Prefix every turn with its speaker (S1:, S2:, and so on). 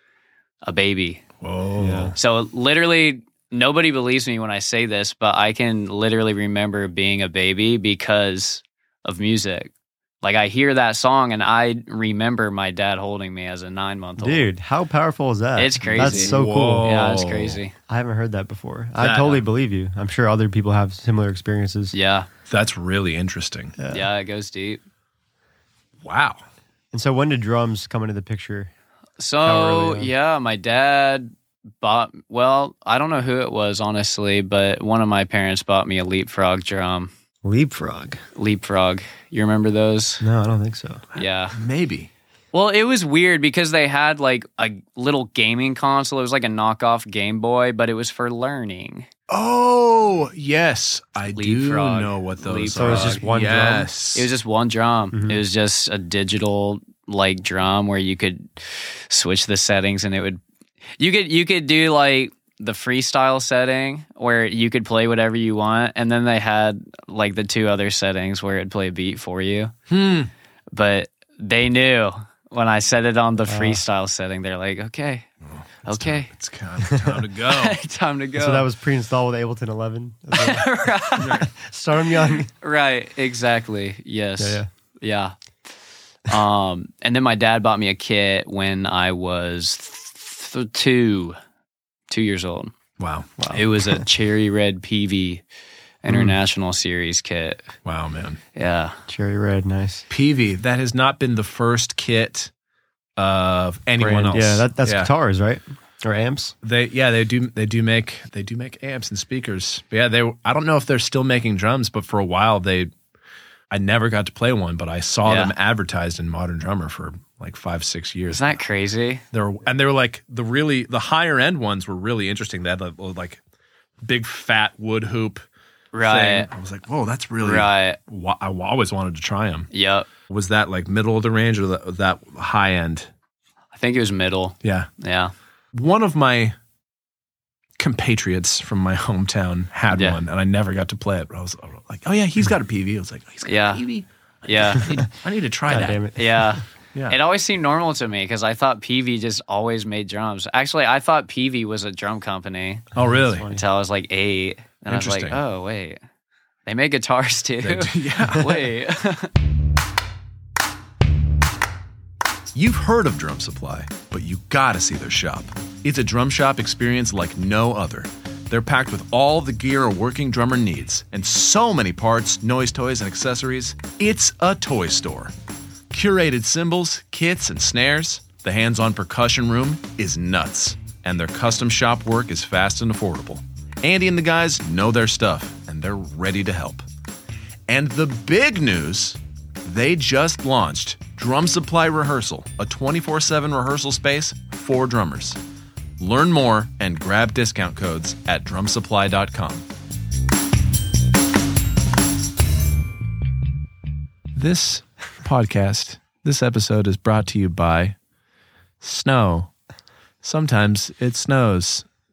S1: a baby.
S2: Whoa.
S1: So literally nobody believes me when I say this, but I can literally remember being a baby because of music. Like I hear that song and I remember my dad holding me as a nine month old.
S3: Dude, Oh. how powerful is that?
S1: It's crazy.
S3: That's so cool.
S2: Whoa.
S1: Yeah, it's crazy.
S3: I haven't heard that before.
S2: That- um,
S3: I totally believe you. I'm sure other people have similar experiences.
S1: Yeah.
S2: That's really interesting.
S1: Yeah, it goes deep.
S2: Wow.
S3: And so when did drums come into the picture? How
S1: So
S3: early uh? on?
S1: yeah, my dad bought well, I don't know who it was honestly, but one of my parents bought me a leapfrog drum.
S3: Leapfrog.
S1: Leapfrog. You remember those?
S3: No, I don't think so.
S1: Yeah.
S2: Maybe.
S1: Well, it was weird because they had like a little gaming console. It was like a knockoff Game Boy, but it was for learning.
S2: Oh yes, I
S1: Leapfrog.
S2: do know what those.
S1: Leapfrog.
S2: are.
S1: So it was
S3: just one drum?
S2: Yes.
S1: It was just one drum. It was just a digital like drum where you could switch the settings and it would you could you could do like the freestyle setting where you could play whatever you want and then they had like the two other settings where it'd play a beat for you.
S2: Hmm.
S1: But they knew when I set it on the freestyle setting, they're like, "Okay. Okay.
S2: It's kind of time to go.
S1: Time to go."
S3: So that was pre-installed with Ableton 11. Start 'em young.
S1: Right, exactly. Yes.
S3: Yeah,
S1: yeah. um, and then my dad bought me a kit when I was th- th- two, two years old.
S2: wow. Wow.
S1: It was a cherry red PV
S3: Mm.
S1: International Series kit.
S2: Wow, man.
S1: Yeah.
S3: Cherry red, nice.
S2: PV. That has not been the first kit of anyone
S3: Brand.
S2: else.
S3: Yeah, that, that's
S2: yeah.
S3: guitars, right? Or amps?
S2: They yeah they do they do make they do make amps and speakers. But yeah, they I don't know if they're still making drums, but for a while they I never got to play one, but I saw
S1: Yeah.
S2: them advertised in Modern Drummer for like five six years.
S1: Isn't that crazy?
S2: They were, and they were like the really the higher end ones were really interesting. They had like, like big fat wood hoop
S1: Right.
S2: thing. I was like, whoa, that's really
S1: Right.
S2: Wa- I always wanted to try them.
S1: Yep.
S2: Was that like middle of the range or the, that high end?
S1: I think it was middle.
S2: Yeah.
S1: Yeah.
S2: one of my compatriots from my hometown had
S1: Yeah.
S2: one, and I never got to play it. But I was like, "Oh yeah, he's got a PV." I was like, oh, "He's got
S1: Yeah.
S2: a PV.
S1: Yeah.
S2: I need, I need to try
S3: God
S2: that."
S3: damn it.
S1: Yeah.
S2: Yeah.
S1: It always seemed normal to me because I thought PV just always made drums. Actually, I thought PV was a drum company.
S2: Oh really?
S1: until I was like eight. And I was like,
S2: Interesting.
S1: oh, wait. They make guitars too.
S2: They do- yeah.
S1: wait.
S2: You've heard of Drum Supply, but you gotta see their shop. It's a drum shop experience like no other. They're packed with all the gear a working drummer needs, and so many parts, noise toys, and accessories. It's a toy store. Curated cymbals, kits, and snares. The hands on percussion room is nuts, and their custom shop work is fast and affordable. Andy and the guys know their stuff, and they're ready to help. And the big news they just launched Drum Supply Rehearsal, a 24 7 rehearsal space for drummers. Learn more and grab discount codes at drumsupply.com. This podcast, this episode is brought to you by snow. Sometimes it snows